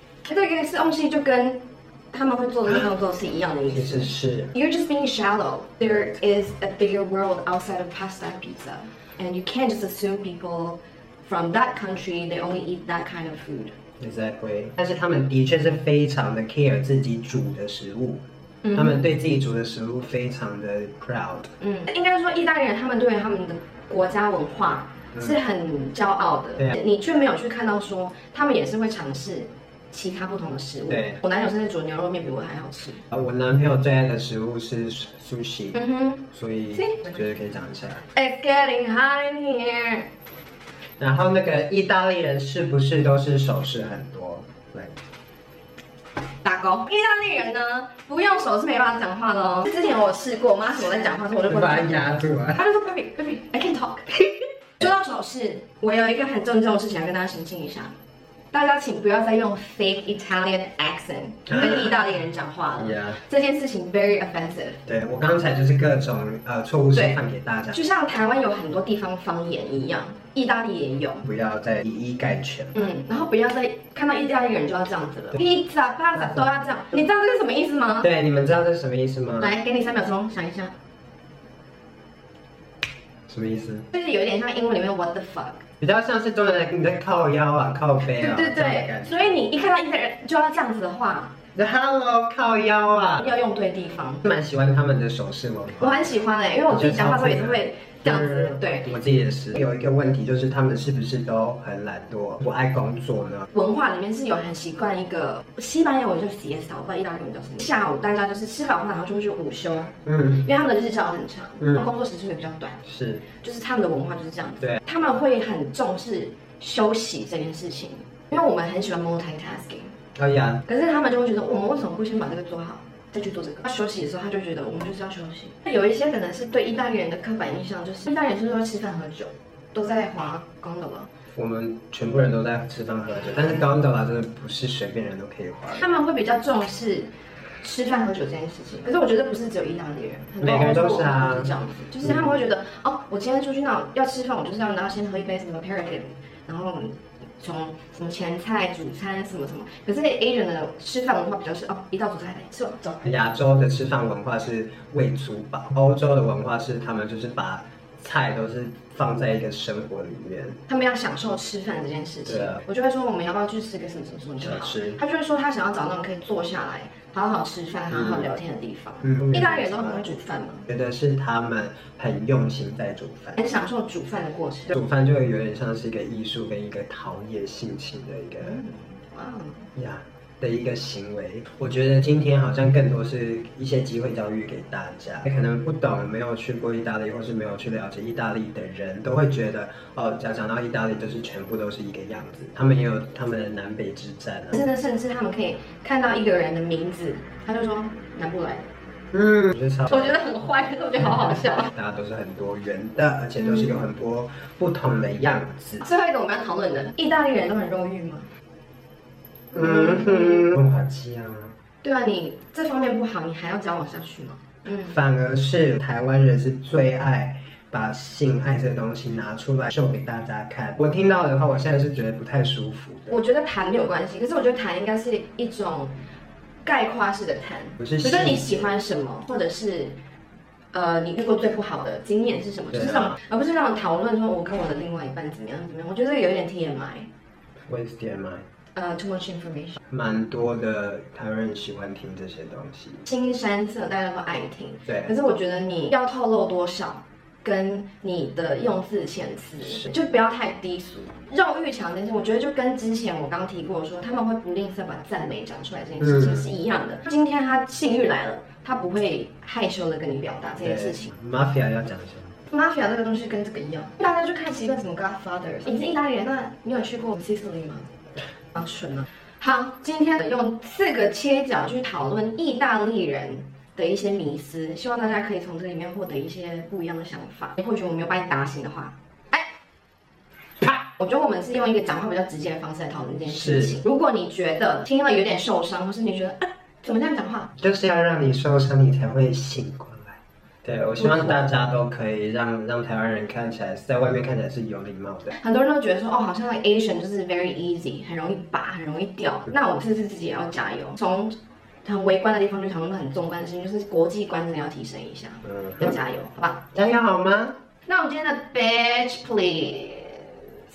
这个是东西就跟他们会做的那个动作是一样的意其思实。是 You're just being shallow. There is a bigger world outside of pasta and pizza, and you can't just assume people from that country they only eat that kind of food. exactly，但是他们的确是非常的 care 自己煮的食物，他们对自己煮的食物非常的 proud。嗯，应该说意大利人他们对于他们的国家文化是很骄傲的，嗯对啊你却没有去看到说他们也是会尝试其他不同的食物对。我男友甚至煮牛肉面比我还好吃。我男朋友最爱的食物是 sushi，、嗯哼所以 See？觉得可以讲一下。 ，It's getting hot in here. 然后那个意大利人是不是都是手势很多？对，打勾。意大利人呢，不用手是没办法讲话的哦。之前我试过，妈什么在讲话的时候，我就就不能把它讲压住啊。 他就说 baby baby I can talk。说 到手势，我有一个很郑重的事情要跟大家澄清一下，大家请不要再用 fake Italian accent 跟意大利人讲话了 Yeah 这件事情 very offensive。对我刚才就是各种呃错误示范给大家，就像台湾有很多地方方言一样，意大利也有。不要再以一概全。嗯，然后不要再看到意大利人就要这样子了，pizza、pasta 都要这样。你知道这是什么意思吗？对，你们知道这是什么意思吗？来，给你三秒钟想一下，什么意思？就是有一点像英文里面 what the fuck。比较像是中文的你在靠腰啊、靠背对啊，对这样的感觉。对，所以你一看到一个人就要这样子的话，那 Hello，靠腰啊，要用对地方。蛮喜欢他们的手势文化。我很喜欢哎、因为我自己讲话的时候也是会这样子，对。我自己也是。有一个问题就是他们是不是都很懒惰，不爱工作呢？文化里面是有很习惯一个西班牙文叫 siesta，我不知道意大利文叫什么。下午大家就是吃饱饭，然后就会去午休，啊嗯，因为他们的日照很长，嗯然后工作时数也比较短，是就是他们的文化就是这样子。对，他们会很重视休息这件事情，因为我们很喜欢 multitasking，哎呀，可是他们就会觉得我们为什么不先把这个做好，再去做这个？他休息的时候，他就觉得我们就是要休息。那有一些可能是对意大利人的刻板印象，就是意大利人是不是都吃饭喝酒，都在滑光的了？我们全部人都在吃饭喝酒，但是 gondola 真的不是随便人都可以滑的，他们会比较重视吃饭喝酒这件事情。可是我觉得不是只有意大利人，很多每个人欧都洲是啊人这样子，就是他们会觉得、哦，我今天出去那种要吃饭，我就是要然后先喝一杯什啊么 p a r a d i m 然后。从什么前菜、主餐什么什么，可是 Asian 的吃饭文化比较是哦，一到主菜来吃完走。亚洲的吃饭文化是喂猪饱，欧洲的文化是他们就是把菜都是放在一个生活里面。他们要享受吃饭这件事情对啊，我就会说我们要不要去吃个什么什么什么就好小吃。他就会说他想要找那种可以坐下来好好吃饭、好好聊天的地方。嗯意大利人都很会煮饭嘛，觉得是他们很用心在煮饭，很享受煮饭的过程。煮饭就有点像是一个艺术跟一个陶冶性情的一个哇，呀。的一个行为。我觉得今天好像更多是一些机会教育给大家，可能不懂、没有去过意大利，或是没有去了解意大利的人，都会觉得哦，讲讲到意大利就是全部都是一个样子，他们也有他们的南北之战啊。真的，甚至他们可以看到一个人的名字，他就说南部来的，嗯，我觉得超我觉得很坏，可是我觉得好好笑。大家都是很多元的，而且都是有很多不同的样子。最后一个我们要讨论的，意大利人都很肉欲吗？嗯哼，润滑剂啊，对啊，你这方面不好，你还要交往下去吗？嗯，反而是台湾人是最爱把性爱这东西拿出来秀给大家看。我听到的话，我现在是觉得不太舒服的。我觉得谈没有关系，可是我觉得谈应该是一种概括式的谈，不是觉得你喜欢什么，或者是。呃，你遇过最不好的经验是什么？就对啊是这种，而不是让我讨论说我跟我的另外一半怎么样怎么样。我觉得有一点 TMI，我也是 DMI，呃，too much information。蛮多的台湾人喜欢听这些东西。新山色大家都爱听，对可是我觉得你要透露多少，跟你的用字遣词是就不要太低俗。肉欲强这件事，我觉得就跟之前我刚提过说，他们会不吝啬把赞美讲出来这件事情嗯是一样的。今天他性欲来了，他不会害羞的跟你表达这件事情。对，Mafia 要讲什么？ mafia 这个东西跟这个一样，大家就看习惯什么 Godfather。你是意大利人，那你有去过 Sicily 吗？好蠢啊！好，今天用四个切角去讨论意大利人的一些迷思，希望大家可以从这里面获得一些不一样的想法。或许我没有把你打醒的话，哎，啪！我觉得我们是用一个讲话比较直接的方式来讨论这件事情。如果你觉得听了有点受伤，或是你觉得、啊、怎么这样讲话，就是要让你受伤，你才会醒过来。对，我希望大家都可以让让台湾人看起来在外面看起来是有礼貌的。很多人都觉得说，哦，好像 Asian 就是 very easy，很容易拔，很容易掉。那我这次自己也要加油，从很微观的地方去讨论很纵观的事情，就是国际观真的要提升一下，嗯，要加油，好吧？这样要好吗？那我们今天的 Bitch Please